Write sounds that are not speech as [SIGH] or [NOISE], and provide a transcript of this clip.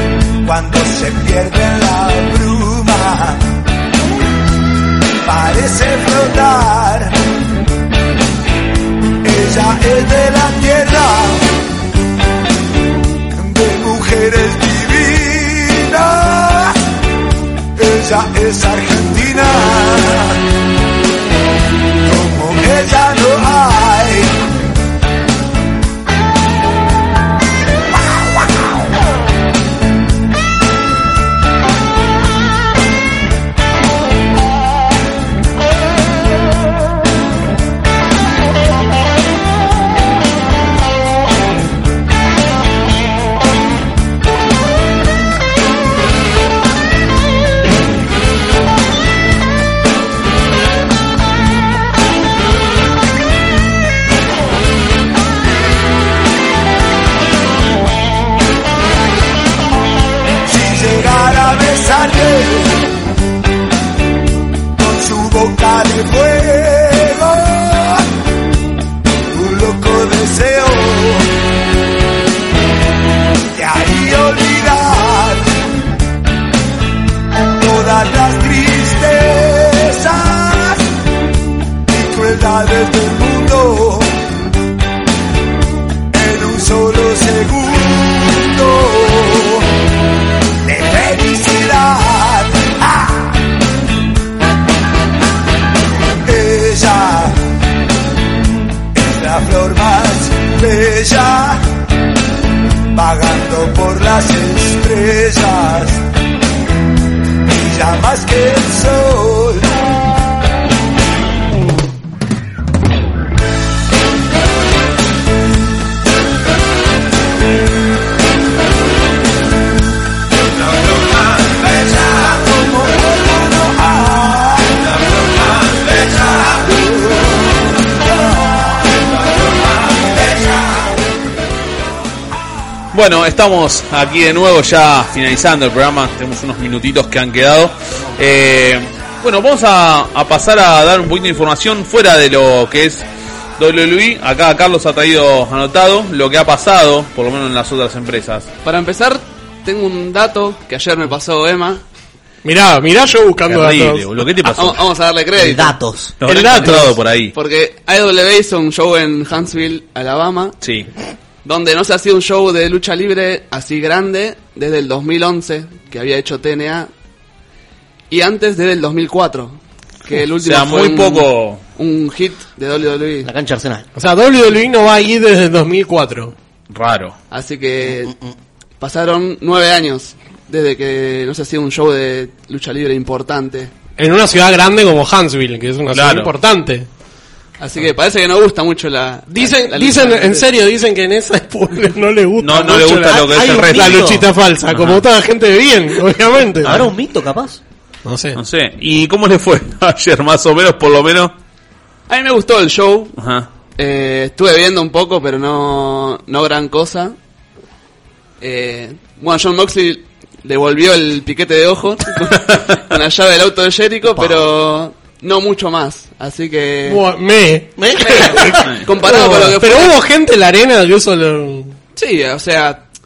cuando se pierde en la bruma parece flotar. Ella es de la tierra, de mujeres divinas. Ella es argentina, como ella no hay. si llegara a besarle con su boca de fuego, un loco deseo te haría olvidar todas las tristezas y crueldades del mundo en un solo segundo de felicidad. ¡Ah! Ella es la flor más bella, vagando por las estrellas, y ya más que el sol. Bueno, estamos aquí de nuevo ya finalizando el programa, tenemos unos minutitos que han quedado. Eh, bueno, vamos a, a pasar a dar un poquito de información fuera de lo que es WWE. Acá Carlos ha traído anotado lo que ha pasado, por lo menos en las otras empresas. Para empezar, tengo un dato que ayer me pasó Emma. Mirá, mirá yo buscando Terrible, datos. boludo, ¿qué te Ah, pasó? vamos, vamos a darle crédito. Datos. Lo el habrán dato. encontrado por ahí. Porque AEW hizo un show en Huntsville, Alabama, Sí. donde no se hacía un show de lucha libre así grande desde el 2011, que había hecho TNA. y antes desde el 2004, que el O último sea, fue muy un- poco. un hit de E. WWE. La cancha Arsenal. O sea, WWE no va a ir desde el 2004. Raro. Así que Mm, pasaron nueve años desde que no se hacía un show de lucha libre importante. En una ciudad grande como Huntsville, que es una ciudad Claro. importante. Así que parece que no gusta mucho la. Ah. Dicen, la lucha dicen, libre. en serio, dicen que en esa [LAUGHS] pueblo no le gusta. No, no le mucho gusta la, lo que es hay el un resto. la mito. luchita falsa, como toda gente de [LAUGHS] bien, obviamente. ¿Habrá un mito capaz? No sé. No sé. ¿Y cómo le fue ayer, más o menos, por lo menos? A mí me gustó el show. Ajá. Eh, estuve viendo un poco, pero no, no gran cosa. Eh, bueno, John Moxley devolvió el piquete de ojo [LAUGHS] con la llave del auto de Jericho, pero no mucho más. Así que. Buah, me. ¿Eh? Comparado con lo que fue- Pero hubo gente en la arena que eso lo... [LAUGHS] Sí, o sea,